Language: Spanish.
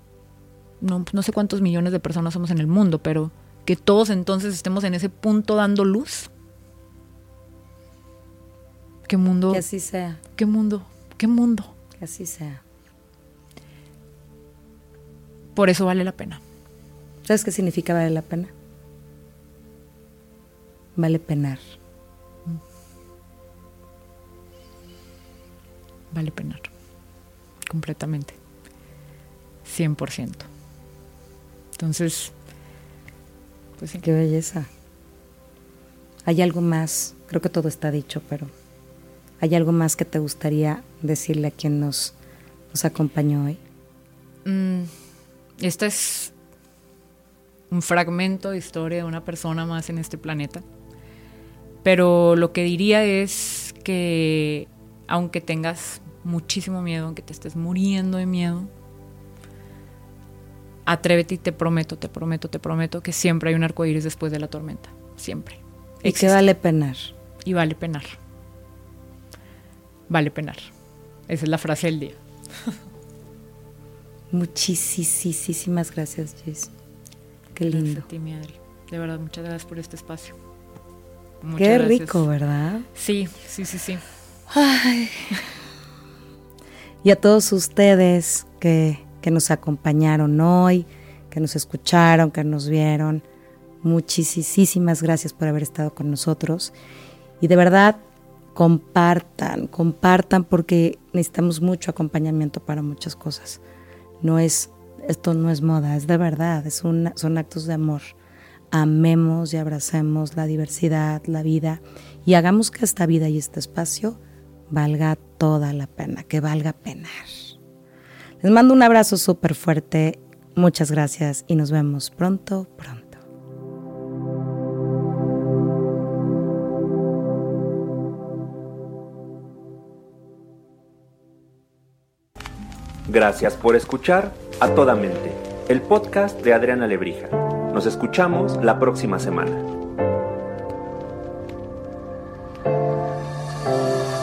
no, no sé cuántos millones de personas somos en el mundo, pero que todos entonces estemos en ese punto dando luz. ¿Qué mundo? Que así sea, ¿Qué mundo? ¿Qué mundo? que así sea. Por eso vale la pena. ¿Sabes qué significa vale la pena? Vale penar. Vale penar. Completamente. 100%. Entonces, pues sí. Qué belleza. Hay algo más, creo que todo está dicho, pero ¿hay algo más que te gustaría decirle a quien nos, nos acompañó hoy? Mm, este es un fragmento de historia de una persona más en este planeta. Pero lo que diría es que aunque tengas muchísimo miedo, aunque te estés muriendo de miedo, atrévete y te prometo, te prometo, te prometo que siempre hay un arco iris después de la tormenta. Siempre. Y que vale penar. Y vale penar. Vale penar. Esa es la frase del día. Muchísimas gracias, Jess. Qué lindo. De verdad, muchas gracias por este espacio. Qué rico, ¿verdad? Sí, sí, sí, sí. Y a todos ustedes que, que nos acompañaron hoy, que nos escucharon, que nos vieron, muchísimas gracias por haber estado con nosotros. Y de verdad, compartan, compartan porque necesitamos mucho acompañamiento para muchas cosas. No es, esto no es moda, es de verdad, es son actos de amor. Amemos y abracemos la diversidad, la vida y hagamos que esta vida y este espacio valga toda la pena, que valga penar. Les mando un abrazo súper fuerte, muchas gracias y nos vemos pronto, pronto. Gracias por escuchar A Toda Mente, el podcast de Adriana Lebrija. Nos escuchamos la próxima semana.